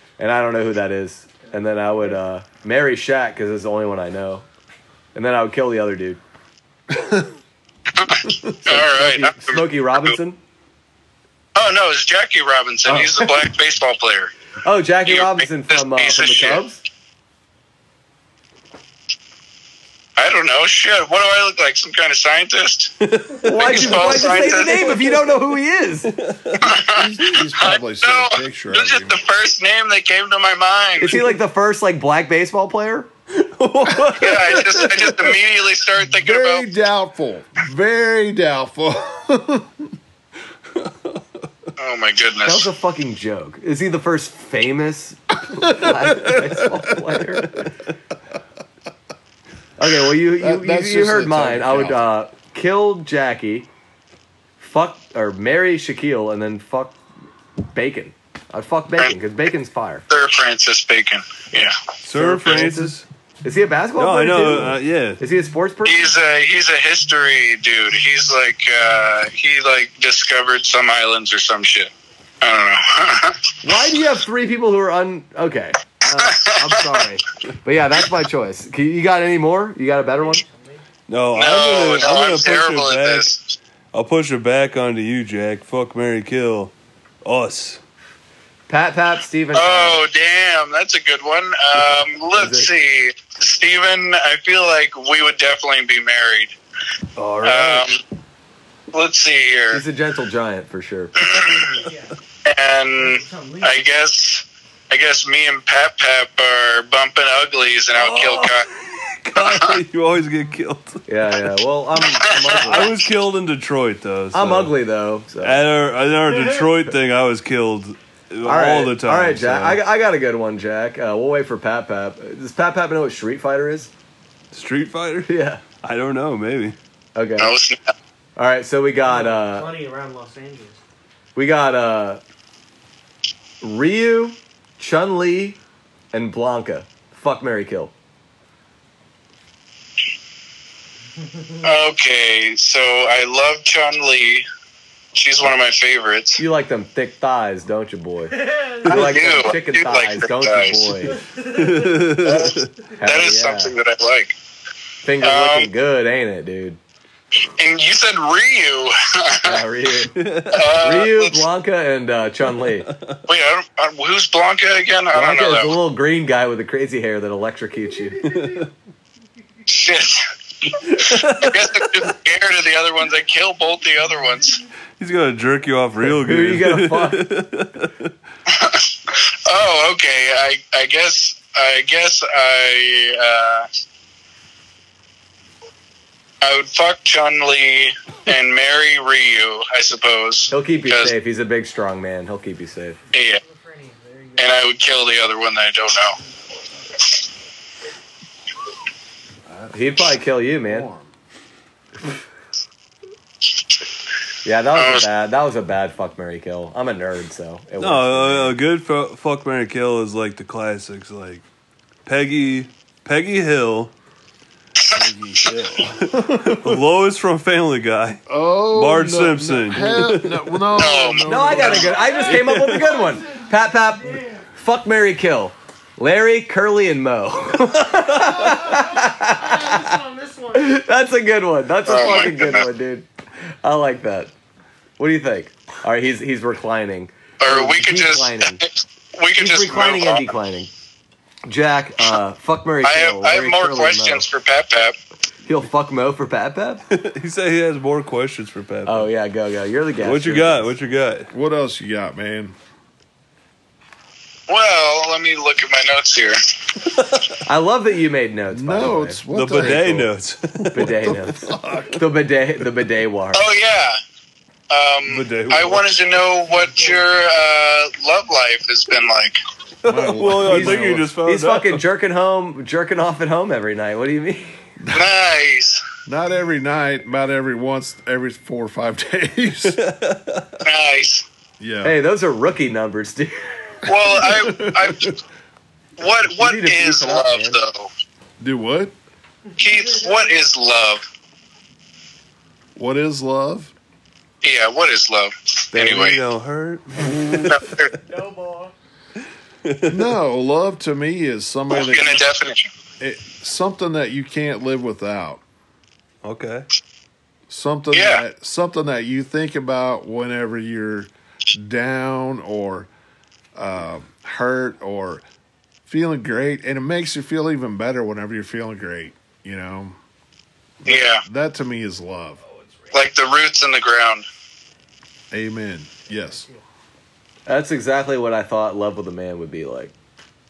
and I don't know who that is. And then I would uh, marry Shaq because it's the only one I know. And then I would kill the other dude, All right. Smokey Robinson. Oh no, it's Jackie Robinson. He's Oh. the black baseball player. Oh, Jackie You're Robinson this from uh, piece from of the shit. Cubs. I don't know. Shit, what do I look like? Some kind of scientist? Why'd you, Baseball why'd you say the scientist. name if you don't know who he is? He's, he's probably seen No, a this picture is of just you. the first name that came to my mind. Is he like the first like black baseball player? yeah, I just, I just immediately started thinking Very about. doubtful. Very doubtful. Oh my That was goodness! a fucking joke. Is he the first famous black baseball player? Okay, well you you, That- you- that's you just heard a mine. I would technicality. uh, kill Jackie, fuck or marry Shaquille, and then fuck Bacon. I'd fuck Bacon because Bacon's fire. Sir Francis Bacon. Yeah, Sir Francis. Is he a basketball No, I player know. too? Uh, yeah. Is he a sports person? he's a he's a history dude. He's like uh, he like discovered some islands or some shit. I don't know. Why do you have three people who are un? Okay, uh, I'm sorry, but yeah, that's my choice. Can- You got any more? You got a better one? No, I'm no, gonna, I'm no, I'm, gonna push terrible it at back. this. I'll push it back onto you, Jack. Fuck Mary Kill. Us. Pat, Pat, Steven. Oh damn, that's a good one. Um, let's it? see, Steven, I feel like we would definitely be married. All Um, let's see here, He's a gentle giant for sure. and I guess I guess me and Pap Pap are bumping uglies, and I'll kill. Ky- God, you always get killed. Yeah, yeah. Well, um, I'm, I'm I ugly. was killed in Detroit though. so- I'm ugly though. So. At our, at our Detroit thing, I was killed all, All right, the time. All right, Jack. so- I, got- I got a good one, Jack. Uh, we'll wait for Pat Pap. Does Pat Pap know what Street Fighter is? Street Fighter? Yeah. I don't know. Maybe. Okay. no snap. All right. So we got uh, plenty around Los Angeles. we got uh, Ryu, Chun Li, and Blanca. Fuck Mary Kill. Okay, so I love Chun Li. She's one of my favorites. You like them thick thighs, don't you, boy? You I like do. them I chicken do like thighs, thick don't thighs. you, boy? Hell That is yeah. something that I like. Fingers Um, looking good, ain't it, dude? And you said Ryu. Yeah, Ryu, Uh, Ryu, let's- Blanca, and uh, Chun Li. Wait, I don't, uh, who's Blanca again? I don't Blanca know is that the one. little green guy with the crazy hair that electrocutes you. Shit. I guess I'm too scared of the other ones. I kill both the other ones. He's gonna jerk you off real Who good. are you gonna fuck? Oh, okay. I I guess I guess I uh, I would fuck Chun Li and marry Ryu, I suppose. He'll keep you Because- safe. He's a big, strong man. He'll keep you safe. Yeah. And I would kill the other one that I don't know. He'd probably kill you, man. Yeah, that Uh, was a bad. That was a bad fuck Mary kill. I'm a nerd, so it No, works. a- a good fu- fuck Mary Kill is like the classics, like Peggy Peggy Hill, Lois from Family Guy, Oh, Bart no, Simpson. No, hell, no, no, Um, no, no, I got a good. I just came up with a good one. Pat, pat. Fuck Mary kill. Larry, Curly, and Mo. this one, this one. That's a good one. That's a Oh my fucking good goodness. one, dude. I like that. What do you think? All right, he's he's reclining. Or we could just Declining. we He's could just reclining move and on. declining. Jack, uh, fuck Mary I kill. have I have Larry, more Curly, and Mo. questions for Pat Pap. He'll fuck Mo for Pat Pat. he said he has more questions for Pat. Oh yeah, go go. You're the guy. what you got? What you got? What else you got, man? Well, let me look at my notes here. I love that you made notes. by the way. Notes. What the bidet heck? notes. bidet notes. The bidet, the bidet war. Oh yeah. But they- Um, I wanted to know what your uh, love life has been like. well, I He's- think you just found He's out. fucking jerking home, jerking off at home every night. What do you mean? Nice, Not every night, about every once, every four or five days. nice. yeah. Hey, those are rookie numbers, dude. Well, I, I what what need to beef is it up, love man. though, Do what? Keith? What is love? What is love? Yeah, what is love? Baby, Anyway, don't hurt. No ball. No, love to me is somebody in a that, definition. it, something that you can't live without. Okay. Something Yeah. that something that you think about whenever you're down or uh, hurt or feeling great, and it makes you feel even better whenever you're feeling great. You know, Yeah, that to me is love. like the roots in the ground. Amen. Yes. That's exactly what I thought love with a man would be like.